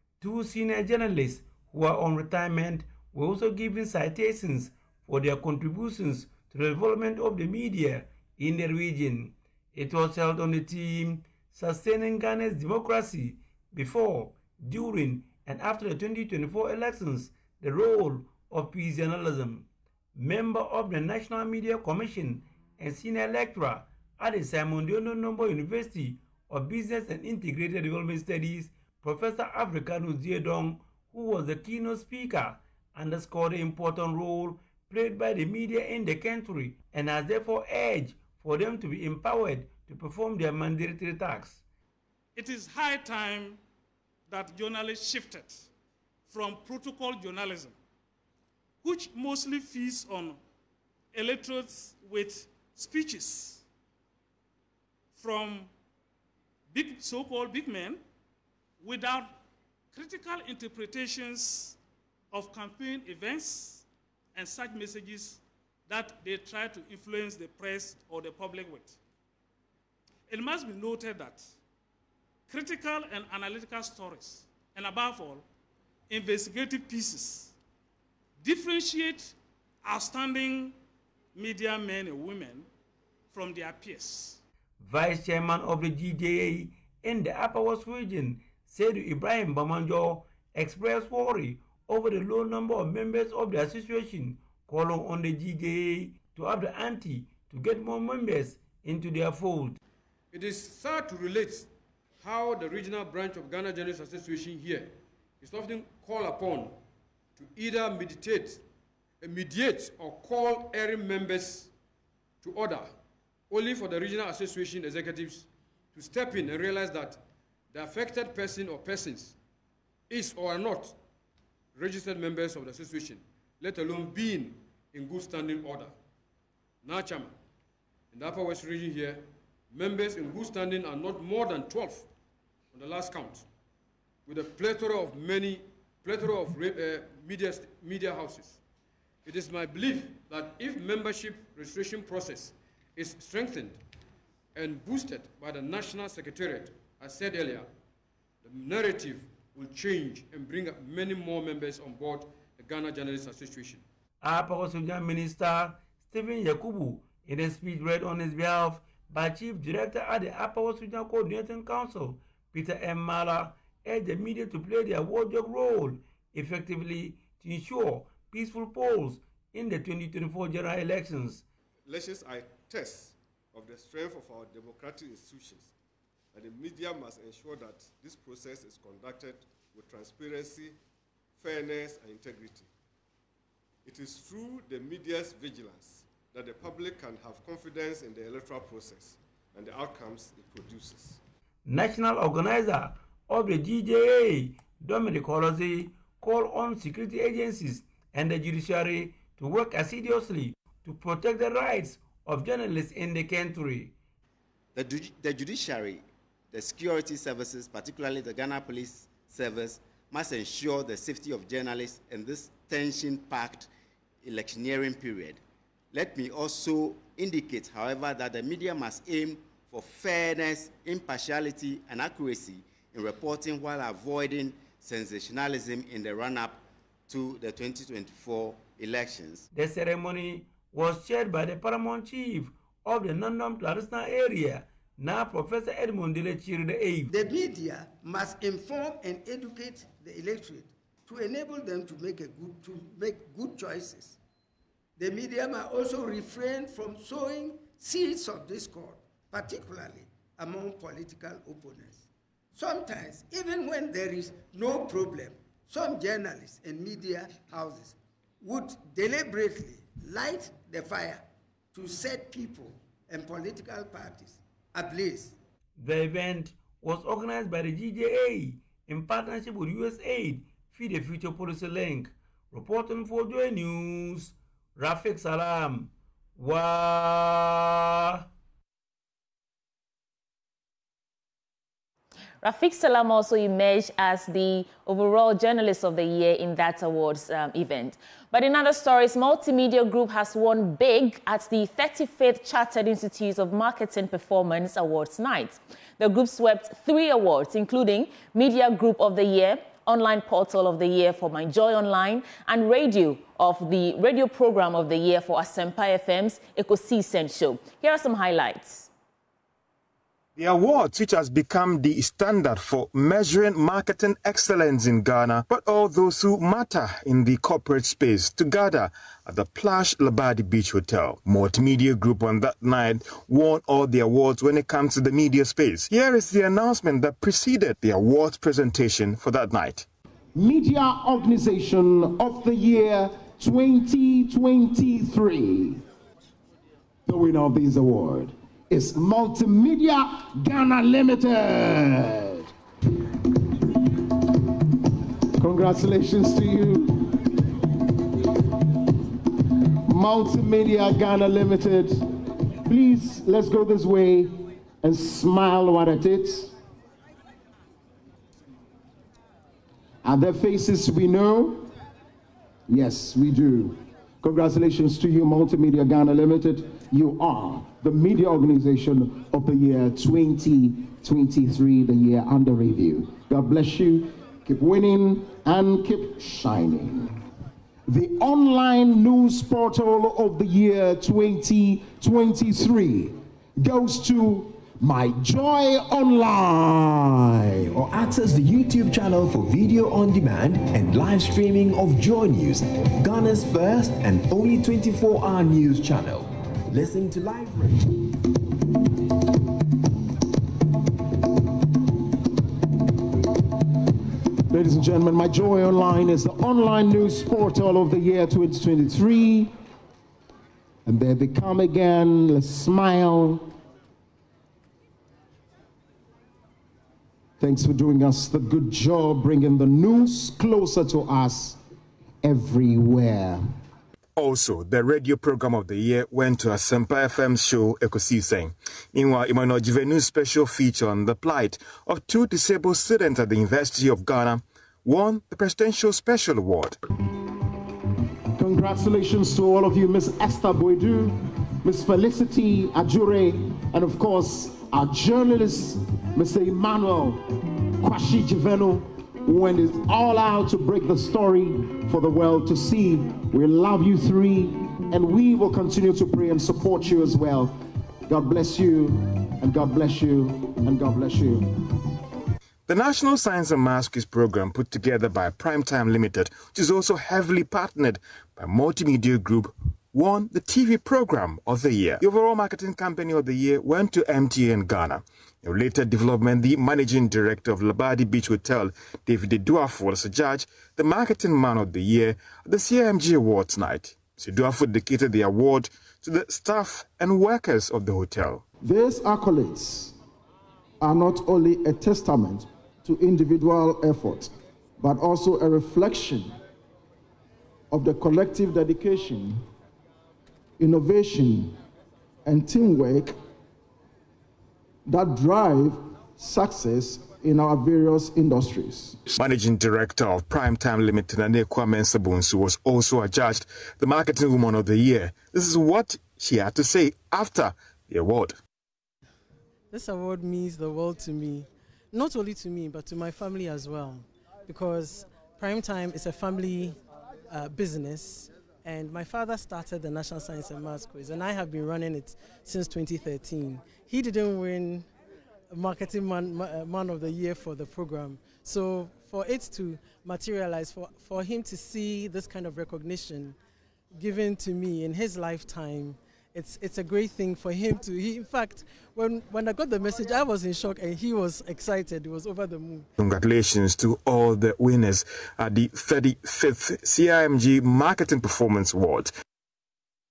Two senior journalists who are on retirement were also given citations for their contributions to the development of the media in the region. It was held on the theme Sustaining Ghana's Democracy before, during, and after the 2024 elections, the role of peace journalism. Member of the National Media Commission and senior lecturer at the Simon Diedong Dombo University of Business and Integrated Development Studies, Professor Africanus Diedong, who was the keynote speaker, underscored the important role played by the media in the country and has therefore urged for them to be empowered to perform their mandatory tasks. It is high time that journalists shifted from protocol journalism, which mostly feeds on electorates with speeches from big, so-called big men without critical interpretations of campaign events and such messages that they try to influence the press or the public with. It must be noted that critical and analytical stories, and above all, investigative pieces, differentiate outstanding media men and women from their peers. Vice Chairman of the GJA in the Upper West region, said Ibrahim Bamanjo, expressed worry over the low number of members of the association, calling on the GJA to have the ante to get more members into their fold. It is sad to relate how the regional branch of Ghana Journalists Association here is often called upon to either meditate, mediate, or call erring members to order only for the regional association executives to step in and realize that the affected person or persons is or are not registered members of the association, let alone being in good standing order. Now, Chairman, in the Upper West region here, members in good standing are not more than 12 on the last count, with a plethora of many, plethora of uh, media, media houses. It is my belief that if membership registration process is strengthened and boosted by the National Secretariat, as said earlier, the narrative will change and bring up many more members on board the Ghana Journalists Association. Upper Sudan Minister Stephen Yakubu, in a speech read on his behalf by Chief Director at the Upper Sudan Coordinating Council, Peter M. Mala, urged the media to play their wardrobe role effectively to ensure peaceful polls in the 2024 general elections. Elections are test of the strength of our democratic institutions, and the media must ensure that this process is conducted with transparency, fairness, and integrity. It is through the media's vigilance that the public can have confidence in the electoral process and the outcomes it produces. National organizer of the GJA, Dominic Hlordzi, called on security agencies and the judiciary to work assiduously to protect the rights of journalists in the country. The, the judiciary, the security services, particularly the Ghana Police Service, must ensure the safety of journalists in this tension-packed electioneering period. Let me also indicate, however, that the media must aim for fairness, impartiality, and accuracy in reporting while avoiding sensationalism in the run-up to the 2024 elections. The ceremony was chaired by the paramount chief of the Nandom traditional area, now Professor Edmund Delechiri VIII. The media must inform and educate the electorate to enable them to make, a good, to make good choices. The media must also refrain from sowing seeds of discord, particularly among political opponents. Sometimes, even when there is no problem, some journalists and media houses would deliberately light the fire to set people and political parties ablaze. The event was organized by the GJA in partnership with USAID, Feed the Future Policy Link. Reporting for Joy News, Rafiq Salam. Wa. Rafiq Salam also emerged as the overall journalist of the year in that awards um, event. But in other stories, Multimedia Group has won big at the 35th Chartered Institute of Marketing Performance Awards night. The group swept three awards, including Media Group of the Year, Online Portal of the Year for My Joy Online, and Radio of the Radio Program of the Year for Asempa FM's Eco Show. Here are some highlights. The awards, which has become the standard for measuring marketing excellence in Ghana, brought all those who matter in the corporate space together at the plush Labadi Beach Hotel. Multimedia Group on that night won all the awards when it comes to the media space. Here is the announcement that preceded the awards presentation for that night. Media Organization of the Year 2023. The winner of this award is Multimedia Ghana Limited. Congratulations to you. Multimedia Ghana Limited. Please, let's go this way and smile what at it. Are their faces we know? Yes, we do. Congratulations to you, Multimedia Ghana Limited. You are the Media Organization of the Year 2023, the year under review. God bless you. Keep winning and keep shining. The online news portal of the year 2023 goes to my Joy Online. Or access the YouTube channel for video on demand and live streaming of Joy News, Ghana's first and only 24 hour news channel. Listen to live. Ladies and gentlemen, My Joy Online is the online news portal of the year 2023. And there they come again. Let's smile. Thanks for doing us the good job bringing the news closer to us everywhere. Also, the radio program of the year went to Asempa FM show Ekosiseng. Meanwhile, Emmanuel Dzivenu's special feature on the plight of two disabled students at the University of Ghana won the Presidential Special Award. Congratulations to all of you, Miss Esther Boidu, Miss Felicity Ajure, and of course, our journalist, Mr. Emmanuel Kwashi Dzivenu, went all out to break the story for the world to see. We love you three, and we will continue to pray and support you as well. God bless you, and God bless you, and God bless you. The National Science and Quiz program put together by Primetime Limited, which is also heavily partnered by Multimedia Group, won the TV program of the year. The overall marketing company of the year went to MTN Ghana. Later development, the managing director of Labadi Beach Hotel, David Eduaful, was adjudged the marketing man of the year at the CIMG Awards night. Mr. Eduaful dedicated the award to the staff and workers of the hotel. These accolades are not only a testament to individual effort, but also a reflection of the collective dedication innovation, and teamwork that drive success in our various industries. Managing Director of Primetime Limited, Anekwa Mensah was also adjudged the Marketing Woman of the Year. This is what she had to say after the award. This award means the world to me not only to me, but to my family as well, because Prime Time is a family uh, business. And my father started the National Science and Maths Quiz, and I have been running it since 2013. He didn't win Marketing man, uh, man of the Year for the program. So for it to materialize, for, for him to see this kind of recognition given to me in his lifetime, it's it's a great thing for him to. He, in fact, when when I got the message, I was in shock and he was excited. He was over the moon. Congratulations to all the winners at the 35th CIMG Marketing Performance Awards.